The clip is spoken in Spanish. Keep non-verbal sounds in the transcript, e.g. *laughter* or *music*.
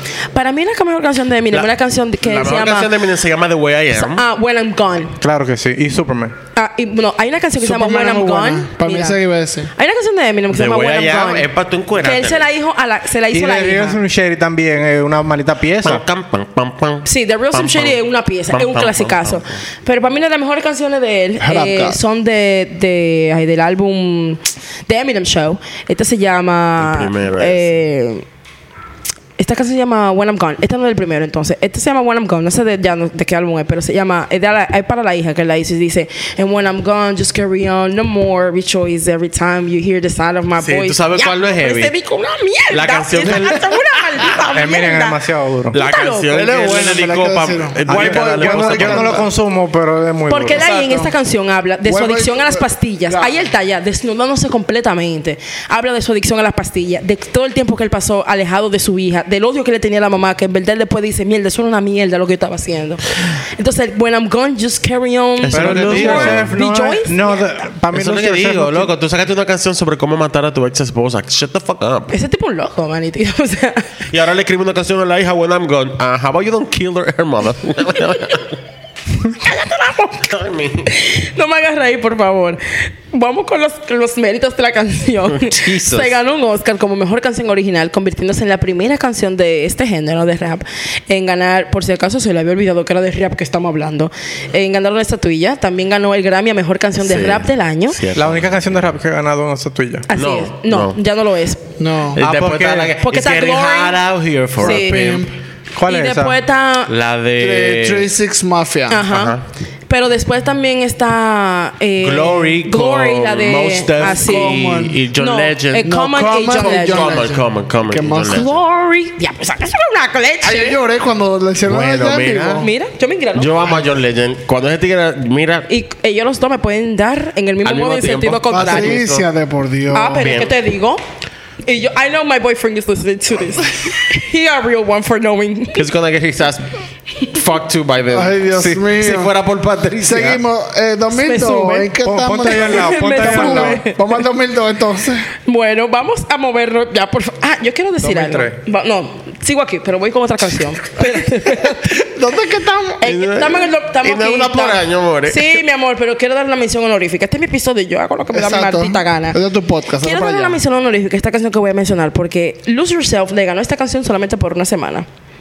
Para mí la mejor canción de Eminem, La- una canción que la se mejor llama canción de Eminem se llama The Way I Am. Ah, When I'm Gone. Claro que sí. Y Superman. Ah, y, no, hay una canción que se llama When Superman es I'm muy Gone. buena. Para mí Mira. esa iba a decir. Hay una canción de Eminem que se The llama Way When I I'm Am Gone. es pa' tú encuerarte. Que él se la hizo a la se la Y hizo a The la Real hija. Slim Shady también es una maldita Pam, pieza. pam, pam, pam, pam. Sí, The Real Pam, Sim Shady pam. es una pieza, Pam, es un pam, pam, clasicazo. pam, pam. Pero para mí una de las mejores canciones de él Hot Up eh, God. son de, de ay, del álbum The Eminem Show. Esta se llama El primero eh, Esta canción se llama When I'm Gone. Esta no es el primero, entonces. Este se llama When I'm Gone. No sé de, ya no- de qué álbum es, pero se llama. Es, de la- es para la hija que la hizo y dice: And when I'm gone, just carry on. No more rejoice every time you hear the sound of my Sí, voice. tú sabes Ya, cuál no es pero heavy. Ese disco es una mierda. La canción *laughs* Esa del- canción *laughs* es una maldita Eh, miren, es mierda. demasiado duro. La Está loco. pues, canción Él es que bueno, le me la dedicó quedo pa- decirlo. eh, Aquí, Guaybo, yo, dale, no, vamos a yo no lo ponerlo. consumo, pero es muy Porque él duro. ahí en Exacto. esta canción habla de su Vuelvo y- adicción a las pastillas. Claro. Ahí él está ya desnudándose completamente. Habla de su adicción a las pastillas, de todo el tiempo que él pasó alejado de su hija, del odio que le tenía la mamá, que en verdad él después dice, mierda, eso era una mierda lo que yo estaba haciendo. Entonces, when I'm gone, just carry on. Eso Pero es lo Lose que digo. Yourself no es- Rejoice. no, para mí Eso es Lose lo que Yourself digo, no- loco. Tú sacaste una canción sobre cómo matar a tu ex esposa. Shut the fuck up. Ese tipo es un loco, manito. *laughs* O sea, Y ahora le escribe una canción a la hija When I'm Gone. Ah, how about you don't kill her, her mother? I mean, no me hagas reír, por favor. Vamos con los, con los méritos de la *laughs* canción. Jesus. Se ganó un Oscar como mejor canción original, convirtiéndose en la primera canción de este género de rap en ganar, por si acaso se le había olvidado que era de rap que estamos hablando, en ganar una estatuilla. También ganó el Grammy a mejor canción de Sí. rap del año. Cierto. La única canción de rap que ha ganado una estatuilla. Así No, es. No, no. ya no lo es. No. Y Ah, después porque- está la que- porque It's está getting Glory. hot out here for Sí. a pimp. ¿Cuál y es esa? después está. La de... Eh, Three Six Mafia. Ajá. Ajá. Pero después también está eh, Glory, Glory, con la de Mos Def así. y, y John No, Legend. eh, No, Common y Common John y Legend. John Common, Common, Common. Que John más- Legend. Glory. Ya, pues eso es una Ay, colección. yo lloré cuando le hicieron Bueno, allá en mira. vivo. Mira, yo me engrano. Yo amo a John Legend. Cuando ese tigre, mira, Y ellos los dos me pueden dar en el mismo Al modo mismo en sentido tiempo. contrario. Patricia de por Dios. Ah, pero es Bien. que te digo. Y yo, I know my boyfriend is listening to this. He a real one for knowing. he's gonna get his ass fucked to by the... Ay, Dios si, mío. Si fuera por Patricia. Seguimos. Eh, Me 2002. sube. ¿En qué Pon- estamos? ponte ahí al lado, ponte *laughs* Me ahí al lado. sube. Vamos al 2002 entonces. Bueno, vamos a movernos ya, por favor. Ah, yo quiero decir 2003. algo. Va- No, sigo aquí, pero voy con *laughs* otra canción. Espérate, espérate. ¿Dónde es que estamos? Es que Estamos en el estamos Y no es aquí, una por estamos- año, more. Sí, mi amor, pero quiero dar una mención honorífica. Este es mi episodio, yo hago lo que me da mi maldita gana. Ese es tu podcast. Quiero anda para dar una allá. mención honorífica a esta canción que voy a mencionar porque Lose Yourself le ganó esta canción solamente por una semana.